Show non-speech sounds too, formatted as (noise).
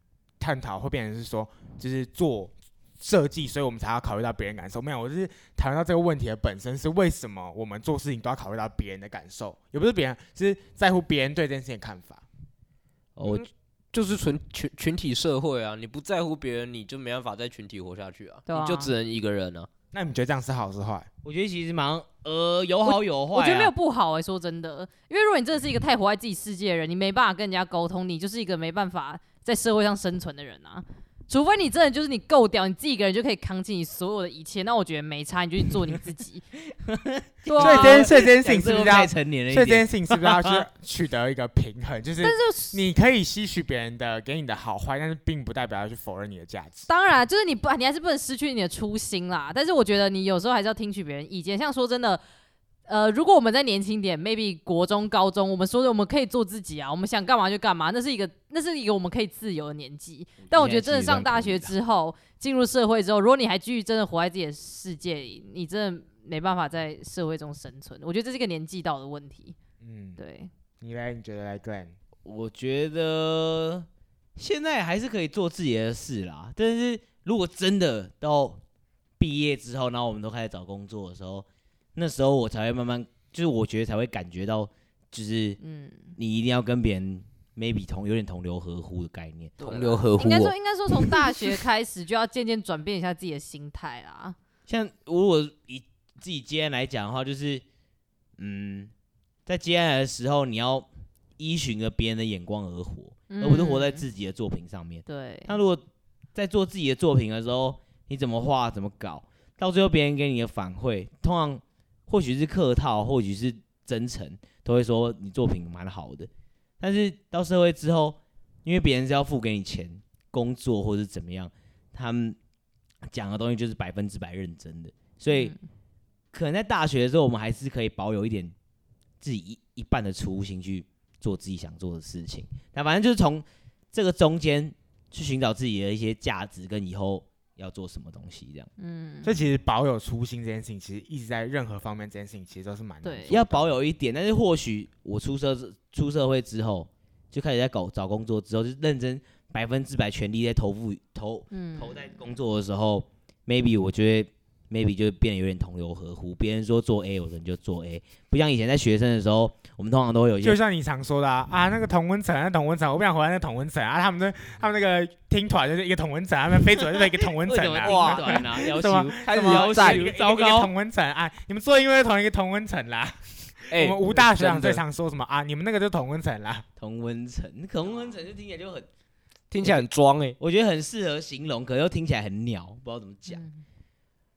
探讨会变成是说，就是做设计，所以我们才要考虑到别人感受。没有，我就是谈到这个问题的本身是为什么我们做事情都要考虑到别人的感受，也不是别人，就是在乎别人对这件事情的看法。哦我就是纯群群体社会啊，你不在乎别人，你就没办法在群体活下去啊，对啊你就只能一个人啊。那你觉得这样是好是坏？我觉得其实蛮呃有好有坏、啊我觉得没有不好哎、说真的，因为如果你真的是一个太活在自己世界的人，你没办法跟人家沟通，你就是一个没办法在社会上生存的人啊。除非你真的就是你够屌，你自己一个人就可以扛起你所有的一切，那我觉得没差，你就去做你自己。所对以这啊件，所以这件事情是讲这不个是要太，成年了所以一这件点。事情是不是 (laughs) 要去取得一个平衡？就是但是你可以吸取别人的给你的好坏，但是并不代表要去否认你的价值。当然，就是你不，你还是不能失去你的初心啦。但是我觉得你有时候还是要听取别人意见。像说真的，呃，如果我们在年轻点，maybe 国中、高中，我们说的我们可以做自己啊，我们想干嘛就干嘛，那是一个 (laughs) 那是一个我们可以自由的年纪。但我觉得真的上大学之后，进入社会之后，如果你还继续真的活在自己的世界里，你真的没办法在社会中生存。我觉得这是一个年纪到的问题。嗯，对，你来，你觉得来 Glenn？我觉得现在还是可以做自己的事啦，但是如果真的到毕业之后，然后我们都开始找工作的时候，那时候我才会慢慢，就是我觉得才会感觉到，就是嗯，你一定要跟别人 maybe 同有点同流合污的概念。同流合应污该哦说，。应该说从大学开始就要渐渐转变一下自己的心态啦。像如果以自己接案来讲的话，就是嗯，在接案的时候，你要依循着别人的眼光而活，嗯而不是活在己。自己的作品上面。对，那如果在做自己的作品的时候，你怎么画怎么搞，到最后别人给你的反馈，通常或许是客套，或许是真诚，都会说你作品蛮好的。但是到社会之后，因为别人是要付给你钱、工作或者是怎么样，他们讲的东西就是百分之百认真的，所以嗯可能在大学的时候，我们还是可以保有一点自己一一半的初心去做自己想做的事情。那反正就是从这个中间去寻找自己的一些价值跟以后要做什么东西，这样嗯，这其实保有初心这件事情，其实一直在任何方面这件事情，其实都是蛮难对做要到保有一点。但是或许我出社出社会之后，就开始在搞找工作之后，就是认真百分之百全力在投入投嗯投在工作的时候，maybe 我觉得 maybe 就变得有点同流合污。别人说做 A，我人就做 A，不像以前在学生的时候，我们通常都会有一些就像你常说的啊，啊那个同温层，那同温层，我不想回来那同温层啊，他们那他们那个听团就是一个同温层，他们飞出来就是一个 (laughs) 同温 (laughs) 为层什么啊，哇，短啊，要什么求开始什么腰斩一个一个糟糕一个同温层啊，你们做音乐同一个同温层啦。哎，我们吴大学长真的最常说什么啊？你们那个就同温层啦，同温层，同温层就听起来就很，听起来很装哎，我觉得很适合形容，可又听起来很鸟，不知道怎么讲。嗯